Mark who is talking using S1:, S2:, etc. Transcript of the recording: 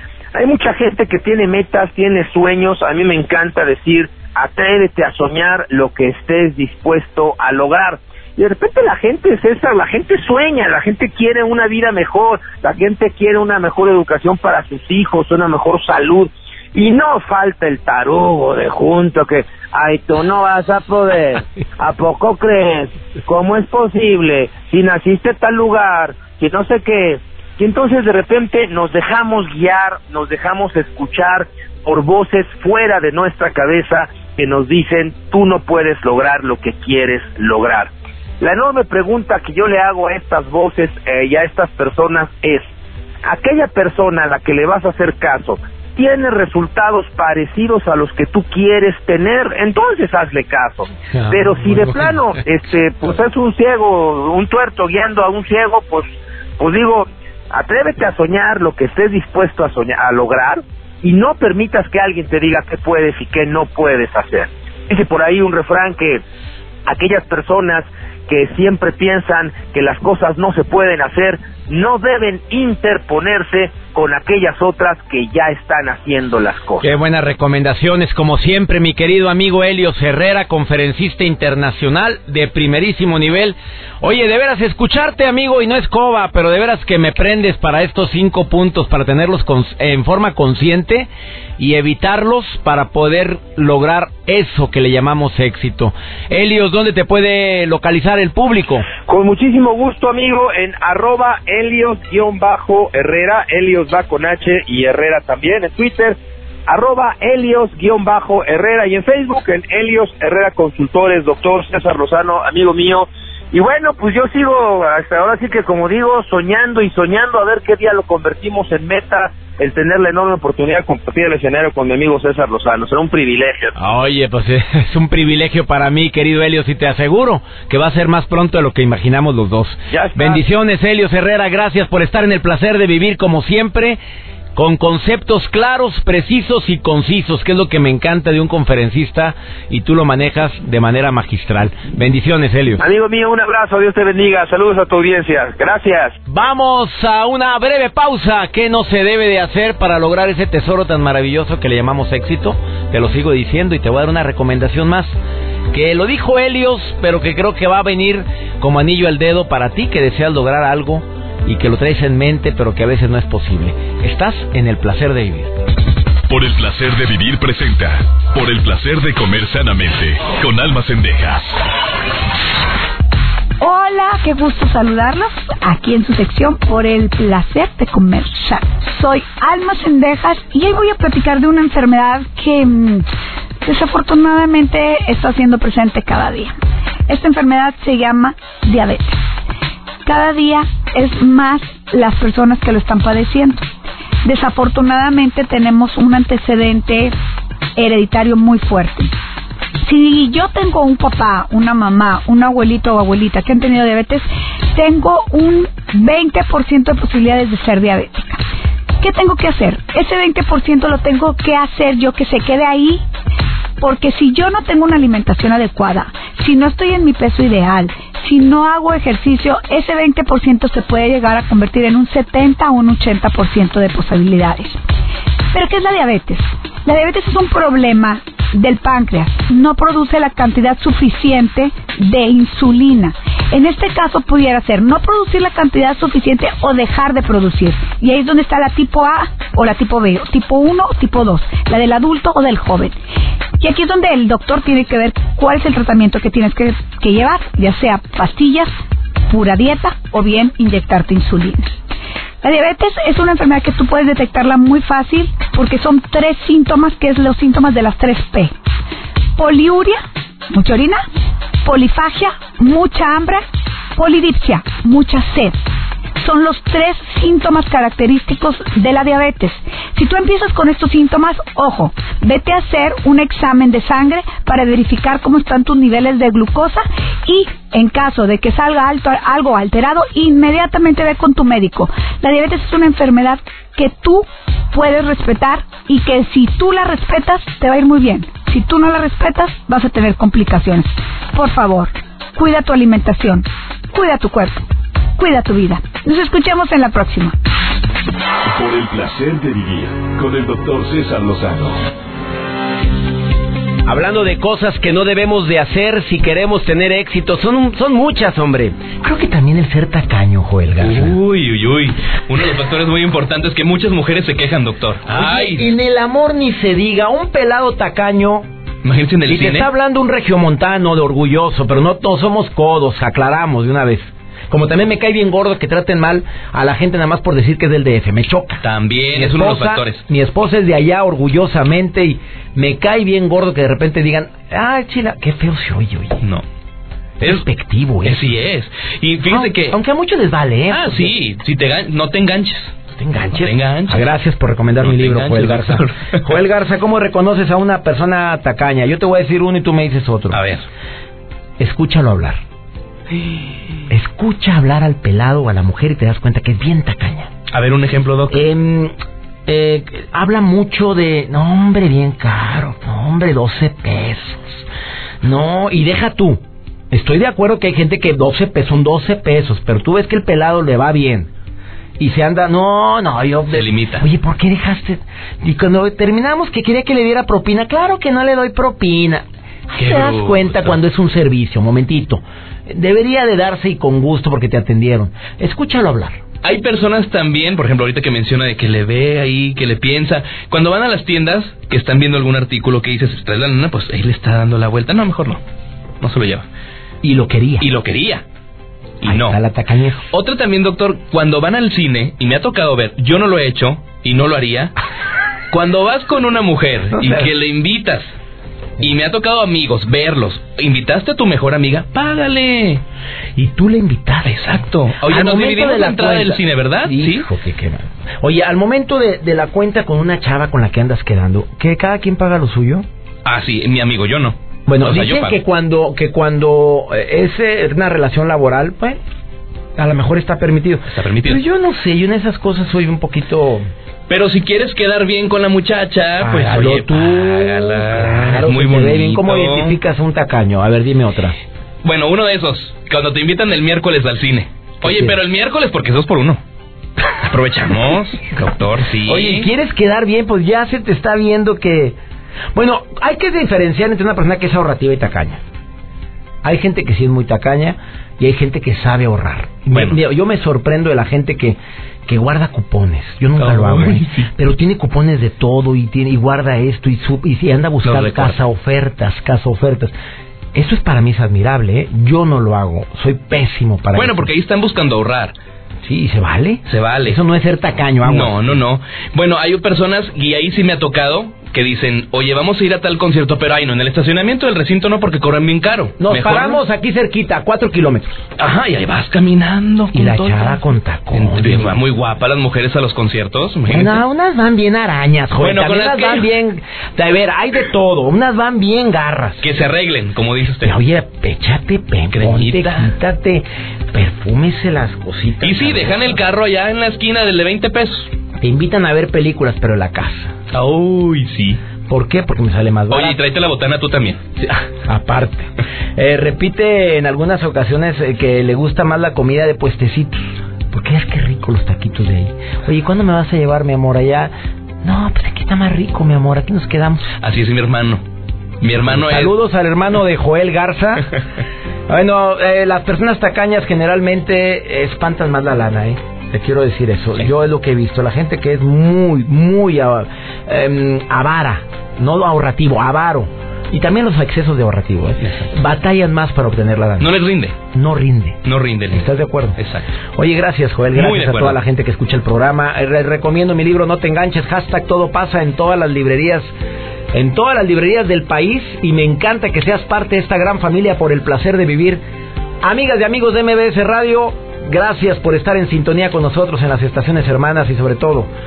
S1: Hay mucha gente que tiene metas, tiene sueños. A mí me encanta decir, atrévete a soñar lo que estés dispuesto a lograr. Y de repente la gente, César, la gente sueña, la gente quiere una vida mejor, la gente quiere una mejor educación para sus hijos, una mejor salud. Y no falta el tarugo de junto que, ay, tú no vas a poder. ¿A poco crees? ¿Cómo es posible? Si naciste tal lugar, si no sé qué, y entonces de repente nos dejamos guiar, nos dejamos escuchar por voces fuera de nuestra cabeza que nos dicen, tú no puedes lograr lo que quieres lograr. La enorme pregunta que yo le hago a estas voces eh, y a estas personas es, aquella persona a la que le vas a hacer caso, tiene resultados parecidos a los que tú quieres tener, entonces hazle caso. Ah, Pero si de plano, este, pues es un ciego, un tuerto guiando a un ciego, pues, pues digo, Atrévete a soñar lo que estés dispuesto a soñar, a lograr y no permitas que alguien te diga qué puedes y qué no puedes hacer. Dice por ahí un refrán que aquellas personas que siempre piensan que las cosas no se pueden hacer no deben interponerse con aquellas otras que ya están haciendo las cosas.
S2: Qué buenas recomendaciones, como siempre, mi querido amigo Helios Herrera, conferencista internacional de primerísimo nivel. Oye, de veras, escucharte, amigo, y no es coba, pero de veras que me prendes para estos cinco puntos, para tenerlos en forma consciente y evitarlos para poder lograr eso que le llamamos éxito. Helios, ¿dónde te puede localizar el público?
S1: Con muchísimo gusto, amigo, en arroba Helios-Herrera, Helios va con H y Herrera también, en Twitter, arroba Helios-Herrera y en Facebook, en Helios Herrera Consultores, doctor César Rosano, amigo mío, y bueno, pues yo sigo hasta ahora sí que como digo, soñando y soñando a ver qué día lo convertimos en meta, el tener la enorme oportunidad de compartir el escenario con mi amigo César Lozano. Será un privilegio.
S2: Oye, pues es un privilegio para mí, querido Helios, y te aseguro que va a ser más pronto de lo que imaginamos los dos. Bendiciones, Helios Herrera, gracias por estar en el placer de vivir como siempre con conceptos claros, precisos y concisos, que es lo que me encanta de un conferencista y tú lo manejas de manera magistral. Bendiciones, Helio.
S1: Amigo mío, un abrazo, Dios te bendiga, saludos a tu audiencia, gracias.
S2: Vamos a una breve pausa. ¿Qué no se debe de hacer para lograr ese tesoro tan maravilloso que le llamamos éxito? Te lo sigo diciendo y te voy a dar una recomendación más. Que lo dijo Helios, pero que creo que va a venir como anillo al dedo para ti que deseas lograr algo y que lo traes en mente, pero que a veces no es posible. Estás en el placer de vivir.
S3: Por el placer de vivir presenta. Por el placer de comer sanamente. Con almas endejas.
S4: Hola, qué gusto saludarlos aquí en su sección por el placer de comer sano. Soy Almas Endejas y hoy voy a platicar de una enfermedad que mm, desafortunadamente está siendo presente cada día. Esta enfermedad se llama diabetes cada día es más las personas que lo están padeciendo. Desafortunadamente tenemos un antecedente hereditario muy fuerte. Si yo tengo un papá, una mamá, un abuelito o abuelita que han tenido diabetes, tengo un 20% de posibilidades de ser diabética. ¿Qué tengo que hacer? Ese 20% lo tengo que hacer yo que se quede ahí porque si yo no tengo una alimentación adecuada, si no estoy en mi peso ideal, si no hago ejercicio, ese 20% se puede llegar a convertir en un 70 o un 80% de posibilidades. ¿Pero qué es la diabetes? La diabetes es un problema del páncreas. No produce la cantidad suficiente de insulina. En este caso pudiera ser no producir la cantidad suficiente o dejar de producir. Y ahí es donde está la tipo A o la tipo B, tipo 1 o tipo 2, la del adulto o del joven. Y aquí es donde el doctor tiene que ver cuál es el tratamiento que tienes que, que llevar, ya sea pastillas, pura dieta o bien inyectarte insulina. La diabetes es una enfermedad que tú puedes detectarla muy fácil porque son tres síntomas que es los síntomas de las tres P. Poliuria, mucha orina, polifagia, mucha hambre, polidipsia, mucha sed son los tres síntomas característicos de la diabetes. Si tú empiezas con estos síntomas, ojo, vete a hacer un examen de sangre para verificar cómo están tus niveles de glucosa y en caso de que salga alto, algo alterado, inmediatamente ve con tu médico. La diabetes es una enfermedad que tú puedes respetar y que si tú la respetas te va a ir muy bien. Si tú no la respetas vas a tener complicaciones. Por favor, cuida tu alimentación, cuida tu cuerpo cuida tu vida. Nos escuchamos en la próxima.
S3: Por el placer de vivir con el doctor César Lozano.
S2: Hablando de cosas que no debemos de hacer si queremos tener éxito, son, son muchas, hombre. Creo que también el ser tacaño, Joel Garza.
S5: Uy, uy, uy. Uno de los factores muy importantes que muchas mujeres se quejan, doctor.
S2: Ay. En el amor ni se diga, un pelado tacaño
S5: Imagínense en el
S2: y te está hablando un regiomontano de orgulloso, pero no todos somos codos, aclaramos de una vez. Como también me cae bien gordo que traten mal a la gente nada más por decir que es del DF. Me choca.
S5: También es uno de los factores.
S2: Mi esposa es de allá orgullosamente y me cae bien gordo que de repente digan, ay, chila, qué feo se oye, oye.
S5: No.
S2: Es despectivo, ¿eh?
S5: Sí es. Y fíjate que...
S2: Aunque a muchos les vale, ¿eh?
S5: Ah, sí. Si te no te enganches.
S2: ¿Te enganches?
S5: te enganches.
S2: Ah, gracias por recomendar mi libro, Joel Garza. Joel Garza, ¿cómo reconoces a una persona tacaña? Yo te voy a decir uno y tú me dices otro.
S5: A ver.
S2: Escúchalo hablar. Escucha hablar al pelado o a la mujer y te das cuenta que es bien tacaña.
S5: A ver, un ejemplo, Doc.
S2: Em, eh, habla mucho de, no, hombre, bien caro, no, hombre, 12 pesos. No, y deja tú. Estoy de acuerdo que hay gente que 12 pesos son 12 pesos, pero tú ves que el pelado le va bien. y se anda, no, no, yo...
S5: Se limita.
S2: Oye, ¿por qué dejaste? Y cuando terminamos que quería que le diera propina, claro que no le doy propina. Te das
S5: bruto.
S2: cuenta cuando es un servicio, momentito. Debería de darse y con gusto porque te atendieron. Escúchalo hablar.
S5: Hay personas también, por ejemplo, ahorita que menciona de que le ve ahí, que le piensa. Cuando van a las tiendas, que están viendo algún artículo que dices, trae la nana, pues ahí le está dando la vuelta. No, mejor no. No se lo lleva.
S2: Y lo quería.
S5: Y lo quería. Y
S2: Ahí
S5: no.
S2: está la tacañez.
S5: Otra también, doctor, cuando van al cine, y me ha tocado ver, yo no lo he hecho y no lo haría, cuando vas con una mujer y que le invitas, y me ha tocado amigos verlos, invitaste a tu mejor amiga, págale.
S2: Y tú le invitaste.
S5: Exacto. Oye,
S2: Al
S5: nos
S2: momento
S5: dividimos
S2: de
S5: la entrada
S2: cuenta.
S5: del cine, ¿verdad?
S2: Hijo, qué mal. Oye, al momento de, de la cuenta con una chava con la que andas quedando, ¿que cada quien paga lo suyo?
S5: Ah, sí, mi amigo, yo no.
S2: Bueno,
S5: O sea,
S2: dicen que cuando que cuando eh, es eh, una relación laboral, pues a lo mejor está permitido.
S5: Está permitido.
S2: Pero yo no sé, yo en esas cosas soy un poquito
S5: Pero si quieres quedar bien con la muchacha, pues
S2: Págalo
S5: oye,
S2: tú.
S5: págala.
S2: Claro
S5: Es muy bonito.
S2: bien. ¿Cómo identificas a un tacaño? A ver, dime otra.
S5: Bueno, uno de esos, cuando te invitan el miércoles al cine. Oye,
S2: quieres?
S5: pero el miércoles porque dos por uno. Aprovechamos, doctor, sí.
S2: Oye, ¿quieres quedar bien? Pues ya se te está viendo que... Bueno, hay que diferenciar entre una persona que es ahorrativa y tacaña. Hay gente que sí es muy tacaña y hay gente que sabe ahorrar.
S5: Bueno.
S2: Yo me sorprendo de la gente que, que guarda cupones. Yo nunca lo hago. ¿eh?
S5: sí.
S2: Pero tiene cupones de todo y tiene y guarda esto y, su, y anda a buscar
S5: recuerda.
S2: casa ofertas, casa ofertas. Eso es para mí es admirable, ¿eh? Yo no lo hago. Soy pésimo para
S5: Bueno,
S2: eso.
S5: porque ahí están buscando ahorrar.
S2: Sí, ¿y ¿se vale?
S5: Se vale.
S2: Eso no es ser tacaño, aguas.
S5: No, no, no. Bueno, hay personas, y ahí sí me ha tocado, que dicen, oye, vamos a ir a tal concierto, pero ay, no, en el estacionamiento del recinto no, porque cobran bien caro.
S2: Nos
S5: Mejor
S2: paramos
S5: no.
S2: aquí cerquita, a cuatro kilómetros.
S5: Ajá, y ahí vas caminando.
S2: Y la chava con tacón.
S5: Va muy guapa las mujeres a los conciertos. imagínate.
S2: No, unas van bien arañas, joder.
S5: Bueno, con las
S2: unas
S5: que-
S2: van bien... A ver, hay de todo. Unas van bien garras.
S5: Que se arreglen, como dice usted.
S2: Pero, oye, échate, pe, ponte, quítate, perfúmese las cositas.
S5: Y sí, dejan el carro allá en la esquina del de 20 pesos.
S2: Te invitan a ver películas, pero en la casa.
S5: Uy, sí.
S2: ¿Por qué? Porque me sale más barato.
S5: Oye, y tráete la botana tú también.
S2: Aparte. Eh, repite en algunas ocasiones eh, que le gusta más la comida de puestecitos. Porque es que rico los taquitos de ahí. Oye, ¿cuándo me vas a llevar, mi amor, allá? No, pues aquí está más rico, mi amor. Aquí nos quedamos.
S5: Así es mi hermano. Mi hermano es...
S2: Saludos al hermano de Joel Garza. Bueno, eh, las personas tacañas generalmente espantan más la lana, ¿eh? Te quiero decir eso.
S5: Sí.
S2: Yo es lo que he visto. La gente que es muy, muy em, avara, no ahorrativo, avaro. Y también los excesos de ahorrativo, ¿eh? Batallan más para obtener la lana.
S5: No les rinde.
S2: No rinde.
S5: No rinde.
S2: ¿Estás de acuerdo?
S5: Exacto.
S2: Oye, gracias, Joel. Gracias a toda la gente que escucha el programa. Eh, re- recomiendo mi libro No te enganches. Hashtag todo pasa en todas las librerías. En todas las librerías del país. Y me encanta que seas parte de esta gran familia por el placer de vivir. Amigas y amigos de MBS Radio, gracias por estar en sintonía con nosotros en las estaciones hermanas y sobre todo.